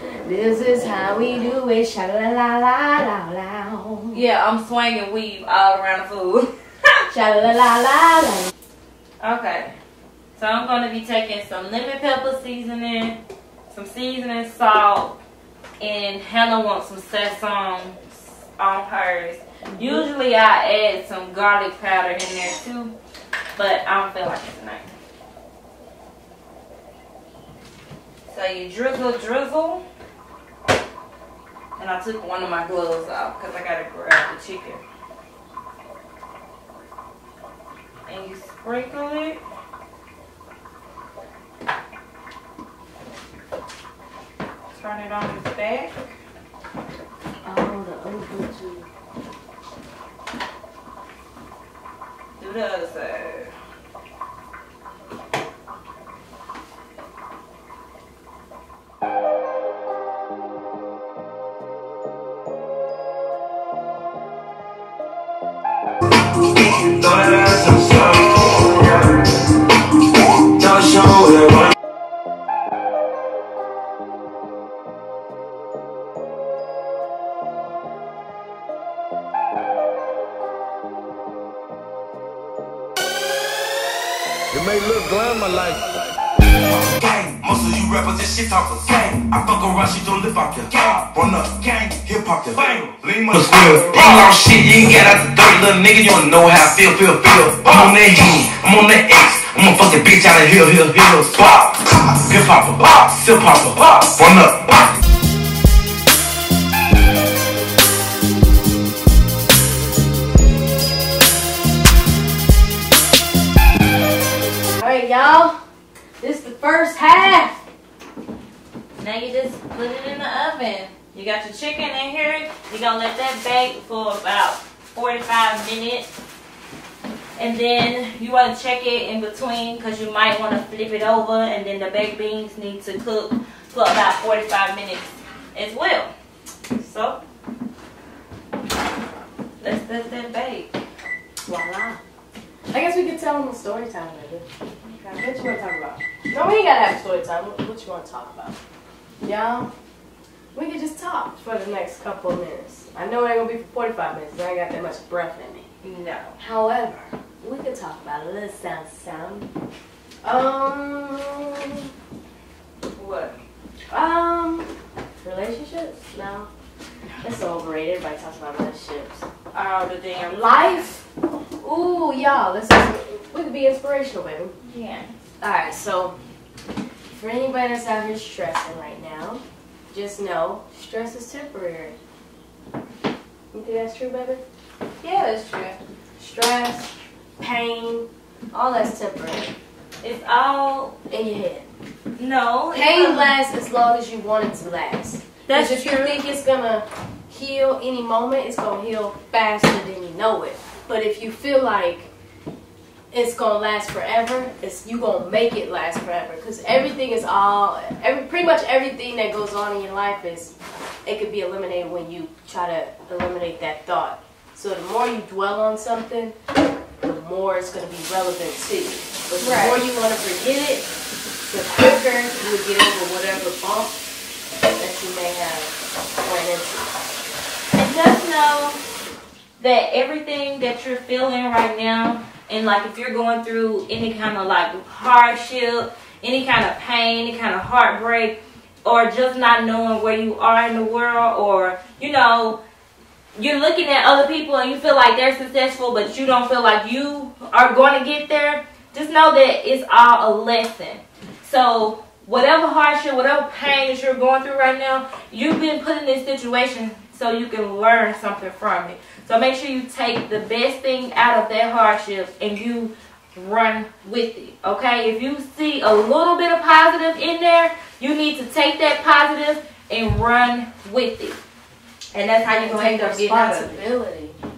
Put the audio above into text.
This is how we do it. Sha la la la la la. Yeah, I'm swinging weave all around the food. Sha la la la la. Okay. So I'm going to be taking some lemon pepper seasoning, some seasoning salt, and Hannah wants some sesame on hers. Usually I add some garlic powder in there too, but I don't feel like it tonight. So you drizzle, drizzle. And I took one of my gloves off because I got to grab the chicken. And you sprinkle it. Turn it on its back. Oh, the open too. Do the may look glamour like gang. Most of you rappers is shit talkers. Gang. I fuck around, she don't live out there. Gang. Run up, gang. Hip hop there. Bang. Lean my square. Ain't all shit, you ain't got out the dirt, little nigga. You don't know how I feel, feel, feel. I'm on that heat, I'm on that X. I'm gonna fuck that bitch out of hill, hill, hill. Bop. Hip hopper, bop. Sip hopper, bop. Run up, bop. Y'all. This is the first half. Now you just put it in the oven. You got your chicken in here. You're gonna let that bake for about 45 minutes. And then you want to check it in between because you might want to flip it over and then the baked beans need to cook for about 45 minutes as well. So, let's let that bake. Voila. I guess we could tell them a story time, baby. What you want to talk about? No, we ain't gotta have story time. What, what you want to talk about? Y'all, we could just talk for the next couple of minutes. I know it ain't gonna be for 45 minutes. I ain't got that much breath in me. No. However, we could talk about a little sound sound. Um, What? um, relationships? No. It's so overrated. Everybody talks about relationships. Oh, the damn Life? Ooh, y'all, let's we could be inspirational, baby. Yeah. Alright, so for anybody that's out here stressing right now, just know stress is temporary. You think that's true, baby? Yeah, that's true. Stress, pain, all that's temporary. It's all In your head. no. Pain lasts as long as you want it to last. That's if true. you think it's gonna heal any moment, it's gonna heal faster than you know it. But if you feel like it's gonna last forever, it's you gonna make it last forever. Cause everything is all, every pretty much everything that goes on in your life is, it could be eliminated when you try to eliminate that thought. So the more you dwell on something, the more it's gonna be relevant to you. But the Right. more you wanna forget it, the quicker you will get over whatever bump that you may have run into. And just know that everything that you're feeling right now, and like if you're going through any kind of like hardship, any kind of pain, any kind of heartbreak, or just not knowing where you are in the world, or you know, you're looking at other people and you feel like they're successful, but you don't feel like you are going to get there, just know that it's all a lesson. So, whatever hardship, whatever pain that you're going through right now, you've been put in this situation so you can learn something from it. So, make sure you take the best thing out of that hardship and you run with it. Okay? If you see a little bit of positive in there, you need to take that positive and run with it. And that's how you're going to end up getting out of it. responsibility.